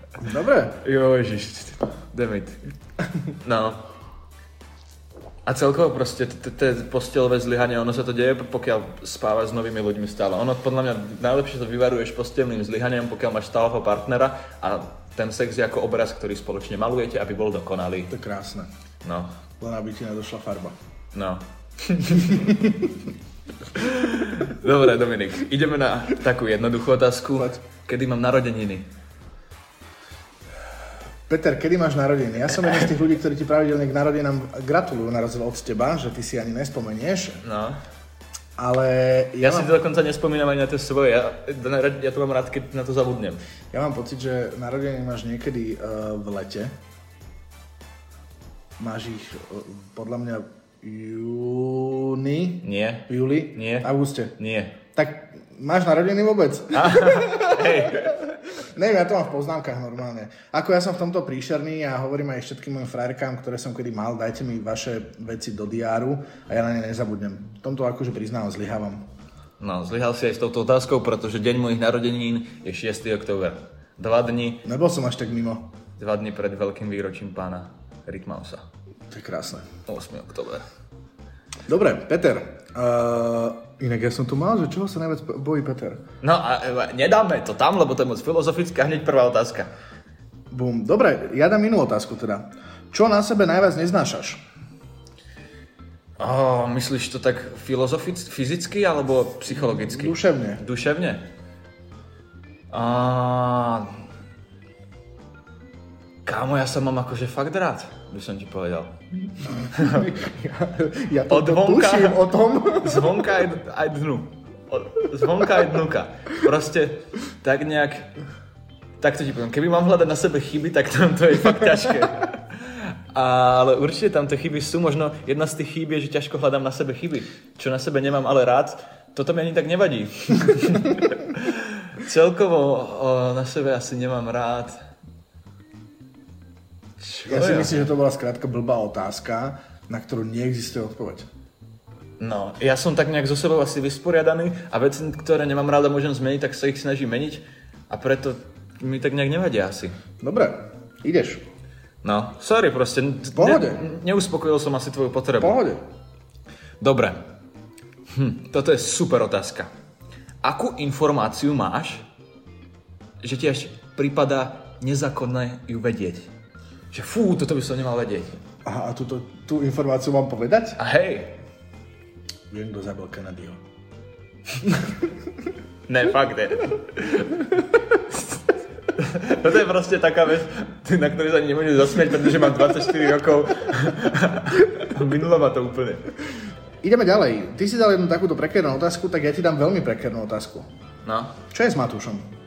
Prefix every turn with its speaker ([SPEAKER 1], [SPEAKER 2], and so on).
[SPEAKER 1] Dobre,
[SPEAKER 2] Jožiš, damn it. No. A celkovo proste, t- t- to je postelové zlyhanie, ono sa to deje, pokiaľ spávaš s novými ľuďmi stále. Ono podľa mňa najlepšie to vyvaruješ postelným zlyhaním, pokiaľ máš stáleho partnera a ten sex je ako obraz, ktorý spoločne malujete, aby bol dokonalý.
[SPEAKER 1] to je krásne.
[SPEAKER 2] No,
[SPEAKER 1] Len aby ti nedošla farba.
[SPEAKER 2] no. Dobre, Dominik, ideme na takú jednoduchú otázku.
[SPEAKER 1] Poď.
[SPEAKER 2] Kedy mám narodeniny?
[SPEAKER 1] Peter, kedy máš narodiny? Ja som jeden z tých ľudí, ktorí ti pravidelne k narodinám gratulujú na rozdiel od teba, že ty si ani nespomenieš,
[SPEAKER 2] No.
[SPEAKER 1] ale ja,
[SPEAKER 2] Ja, ja si
[SPEAKER 1] mám,
[SPEAKER 2] to dokonca nespomínam ani na tie svoje. Ja, ja to mám rád, keď na to zabudnem.
[SPEAKER 1] ja mám pocit, že narodiny máš niekedy eh, v lete. Máš ich eh, podľa mňa júni,
[SPEAKER 2] Nie.
[SPEAKER 1] v júli,
[SPEAKER 2] Nie.
[SPEAKER 1] auguste.
[SPEAKER 2] Nie.
[SPEAKER 1] Tak máš narodiny vôbec?
[SPEAKER 2] Hej.
[SPEAKER 1] Neviem, ja to mám v poznámkach normálne. Ako ja som v tomto príšerný a hovorím aj všetkým mojim frajerkám, ktoré som kedy mal, dajte mi vaše veci do diáru a ja na ne nezabudnem. V tomto akože priznám, zlyhávam.
[SPEAKER 2] No, zlyhal si aj s touto otázkou, pretože deň mojich narodenín je 6. október. Dva dni,
[SPEAKER 1] Nebol som až tak mimo.
[SPEAKER 2] dva dni pred veľkým výročím pána Rickmausa.
[SPEAKER 1] To je krásne.
[SPEAKER 2] 8. október.
[SPEAKER 1] Dobre, Peter. Uh, inak ja som tu mal, že čoho sa najviac bojí Peter?
[SPEAKER 2] No a e, nedáme to tam, lebo to je moc filozofické. Hneď prvá otázka.
[SPEAKER 1] Bum. Dobre, ja dám inú otázku teda. Čo na sebe najviac neznášaš?
[SPEAKER 2] Oh, myslíš to tak filozofic, fyzicky alebo psychologicky?
[SPEAKER 1] Duševne.
[SPEAKER 2] Duševne? A... Kámo, ja sa mám akože fakt rád, by som ti povedal.
[SPEAKER 1] ja, ja to,
[SPEAKER 2] Od
[SPEAKER 1] to
[SPEAKER 2] vonka.
[SPEAKER 1] tuším o tom.
[SPEAKER 2] Zvonka aj, aj dnu. O- Zvonka aj dnuka. Proste tak nejak... Tak to ti poviem. Keby mám hľadať na sebe chyby, tak to, to je fakt ťažké. Ale určite tam tie chyby sú. Možno jedna z tých chýb je, že ťažko hľadám na sebe chyby. Čo na sebe nemám ale rád, toto mi ani tak nevadí. Celkovo o, na sebe asi nemám rád. Čo
[SPEAKER 1] Ja si myslím, že to bola skrátka blbá otázka, na ktorú neexistuje odpoveď.
[SPEAKER 2] No, ja som tak nejak so sebou asi vysporiadaný a veci, ktoré nemám rada, môžem zmeniť, tak sa ich snažím meniť a preto mi tak nejak nevadia asi.
[SPEAKER 1] Dobre, ideš.
[SPEAKER 2] No, sorry proste. n-
[SPEAKER 1] V pohode.
[SPEAKER 2] Ne, neuspokojil som asi tvoju
[SPEAKER 1] V
[SPEAKER 2] potrebu.
[SPEAKER 1] pohode.
[SPEAKER 2] Dobre. Hm, toto je super otázka. Akú informáciu máš, že ti až prípada nezákonné ju vedieť? Že fú, toto by som nemal vedieť.
[SPEAKER 1] Aha, a túto, tú informáciu mám povedať?
[SPEAKER 2] A hej,
[SPEAKER 1] Viem, kto zabil Kennedyho.
[SPEAKER 2] Ne, fakt ne. No to je proste taká vec, na ktorej sa nemôžem zasmiať, pretože mám 24 rokov. A Minulo ma to úplne.
[SPEAKER 1] Ideme ďalej. Ty si dal jednu takúto prekernú otázku, tak ja ti dám veľmi prekernú otázku.
[SPEAKER 2] No.
[SPEAKER 1] Čo je s Matúšom?